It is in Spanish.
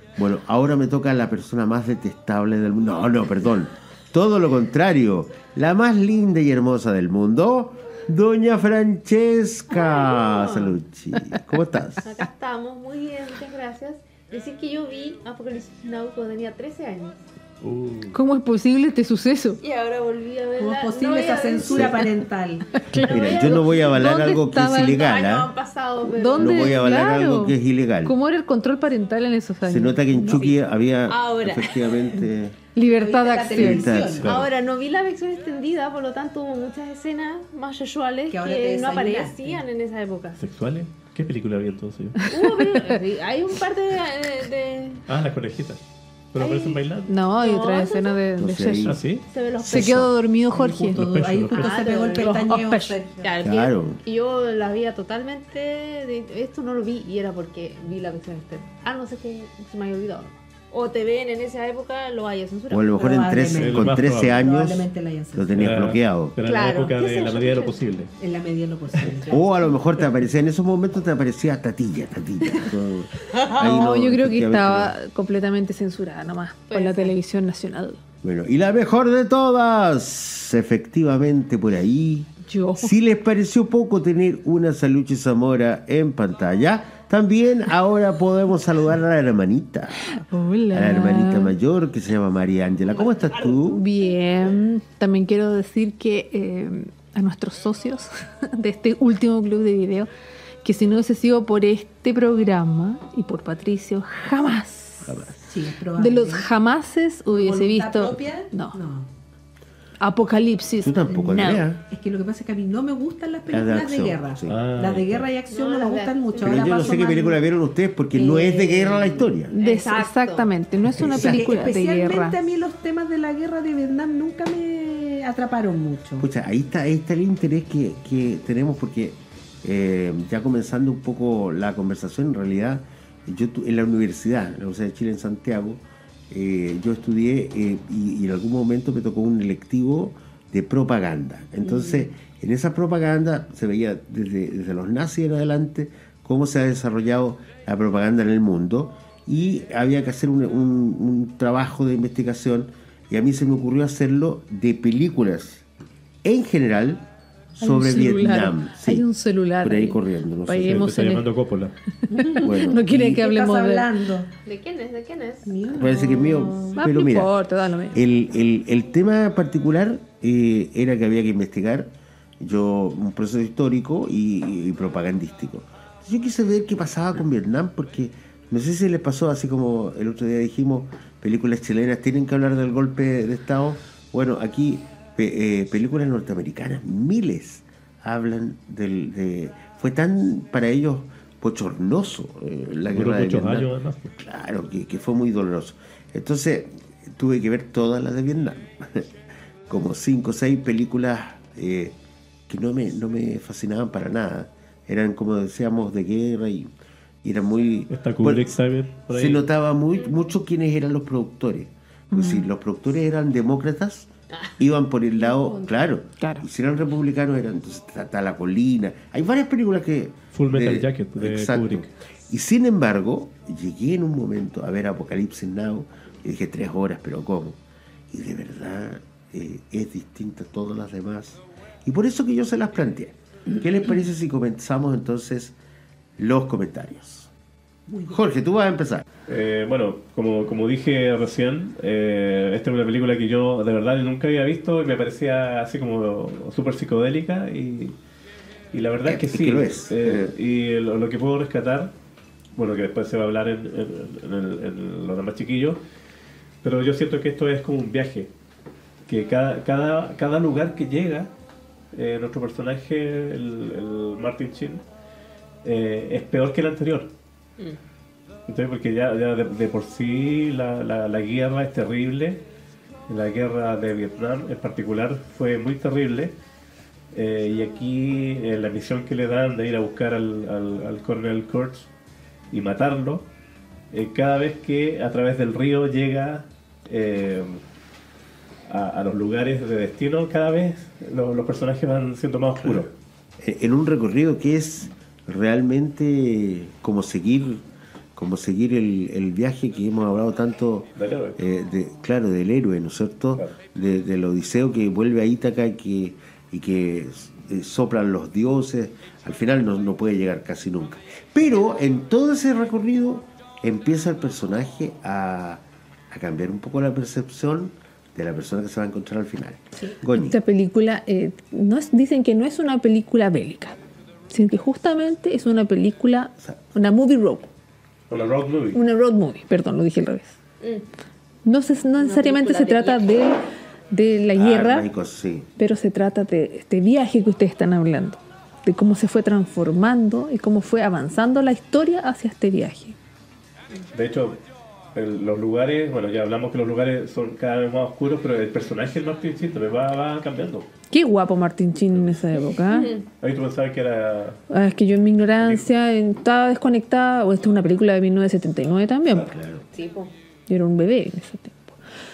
Bueno, ahora me toca la persona más detestable del mundo. No, no, perdón. Todo lo contrario. La más linda y hermosa del mundo, Doña Francesca. Saluchi. ¿Cómo estás? Acá estamos, muy bien, muchas gracias. Decir que yo vi Apocalipsis Now cuando tenía 13 años. Uh, ¿Cómo es posible este suceso? Y ahora volví a verla. ¿Cómo es No posible voy esa censura Sí. parental? Mira, yo no voy a avalar ¿Dónde algo que es ilegal. años ¿ah? han pasado, pero... ¿Dónde? No voy a avalar Claro. algo que es ilegal. ¿Cómo era el control parental en esos años? Se nota que en Chucky había Ahora. efectivamente. Libertad de acción. Claro. Ahora, no vi la versión extendida, por lo tanto hubo muchas escenas más sexuales Que no aparecían en esa época. ¿Sexuales? ¿Qué película vi entonces yo? Hubo, pero- hay un par de... de- de- Ah, las conejitas. Pero aparecen bailando. No, hay otra escena de, de No sé, sexo. ¿Ah, sí? se ve los Se pechos. quedó dormido Jorge. Justo- Los pechos, ahí justo pechos. se pegó el Ah, los pestañeo. Claro. Y yo la vi totalmente. de- esto no lo vi y era porque vi la versión externa. Ah, no sé que se me había olvidado. O TVN en esa época lo haya censurado. O a lo mejor en tres- Probablemente. con Más 13 probable. años lo tenías Era- bloqueado. Pero en la época ¿Qué de la medida de lo posible. En la medida de lo posible. O a lo mejor te aparecía, en esos momentos te aparecía Tatilla, Tatilla. Ahí No, yo creo que estaba completamente censurada nomás por la televisión nacional. Bueno, y la mejor de todas, efectivamente por ahí. Yo. Si les pareció poco tener una Saluche Zamora en pantalla, también ahora podemos saludar a la hermanita. Hola. A la hermanita mayor que se llama María Ángela. ¿Cómo estás tú? Bien, también quiero decir que eh, a nuestros socios de este último club de video, que si no hubiese sido por este programa y por Patricio, jamás, Sí, es probable. de los jamases hubiese ¿Voluntad visto propia? no, no. Apocalipsis. Tú tampoco, no. Es que lo que pasa es que a mí no me gustan las Las de películas de, acción, guerra. sí. Ah, las de guerra y acción No, no, me las de gustan mucho. Pero Ahora yo no sé qué película vieron ustedes porque no es de guerra la historia. Exacto. exactamente, no es una película de Especialmente guerra. a mí los temas de la guerra de Vietnam nunca me atraparon mucho. Pucha, ahí está, ahí está el interés que, que tenemos porque eh, ya comenzando un poco la conversación, en realidad, yo en la universidad, en la Universidad de Chile en Santiago, eh, yo estudié eh, y, y en algún momento me tocó un electivo de propaganda. Entonces, en esa propaganda se veía desde, desde los nazis en adelante cómo se ha desarrollado la propaganda en el mundo y había que hacer un, un- un trabajo de investigación y a mí se me ocurrió hacerlo de películas en general sobre Vietnam. Hay un celular. Por ahí ahí. corriendo. No sé. Está en el- llamando Coppola. Bueno, No quiere que hablemos ¿Qué de. estás hablando? ¿De quién es? ¿De quién es? Mío. Parece que es mío, Ah, pero mira. importa, da lo mismo. El, el- el tema particular eh, era que había que investigar yo un proceso histórico y, y propagandístico. Yo quise ver qué pasaba con Vietnam porque no sé si les pasó así como el otro día dijimos, películas chilenas tienen que hablar del golpe de Estado. Bueno, aquí pe- eh, películas norteamericanas, miles hablan del... De, fue tan para ellos bochornoso eh, la guerra de muchos Vietnam. años, además. Claro, que, que fue muy doloroso. Entonces, tuve que ver todas las de Vietnam. Como cinco o seis películas eh, que no me, no me fascinaban para nada. Eran, como decíamos, de guerra y, y eran muy... Está Kubrick también por se ahí. notaba muy, mucho quiénes eran los productores. Pues si los productores eran demócratas, iban por el lado, claro. Claro. Y si eran republicanos, eran entonces está, está La Colina. Hay varias películas que... Full Metal de- Jacket de exacto. Kubrick. Y sin embargo, llegué en un momento a ver Apocalipsis Now y dije tres horas, pero ¿cómo? Y de verdad eh, es distinta a todas las demás. Y por eso que yo se las planteé. ¿Qué les parece si comenzamos entonces los comentarios? Jorge, tú vas a empezar. Eh, bueno, como, como dije recién, eh, esta es una película que yo de verdad nunca había visto y me parecía así como súper psicodélica y, y la verdad es que Es sí. que lo es. Eh, y lo, lo que puedo rescatar, bueno, que después se va a hablar en, en- en el- en los demás chiquillos, pero yo siento que esto es como un viaje, que cada, cada, cada lugar que llega, eh, nuestro personaje, el, el Martin Chin, eh, es peor que el anterior. Entonces, porque ya, de, por sí la, la- guerra es terrible, la guerra de Vietnam en particular fue muy terrible, eh, y aquí eh, la misión que le dan de ir a buscar al, al, coronel Kurtz y matarlo, eh, cada vez que a través del río llega a, los lugares de destino, cada vez lo- los personajes van siendo más oscuros. En un recorrido que es realmente como seguir como seguir el, el viaje que hemos hablado tanto Del héroe. eh, de, claro del héroe no es cierto Claro. De- del odiseo que vuelve a Ítaca y que y que eh, soplan los dioses al final no, no puede llegar casi nunca pero en todo ese recorrido empieza el personaje a, a cambiar un poco la percepción de la persona que se va a encontrar al final Goñi. Esta película, eh, no es- dicen que no es una película bélica, sino que justamente es una película, una movie road, La road movie. una road movie, perdón, lo dije al revés. No, se- no necesariamente se trata de de, de la guerra, y cosas, sí. pero se trata de este viaje que ustedes están hablando, de cómo se fue transformando y cómo fue avanzando la historia hacia este viaje. De hecho, el- los lugares, bueno, ya hablamos que los lugares son cada vez más oscuros, pero el personaje del Martin Sheen también va, va cambiando. Qué guapo Martin Chin en esa época. ¿eh? Ahí tú pensabas que era. Ah, Es que yo en mi ignorancia estaba desconectada, o esta es una película de 1979 también. claro Sí, po. Yo era un bebé en ese tiempo.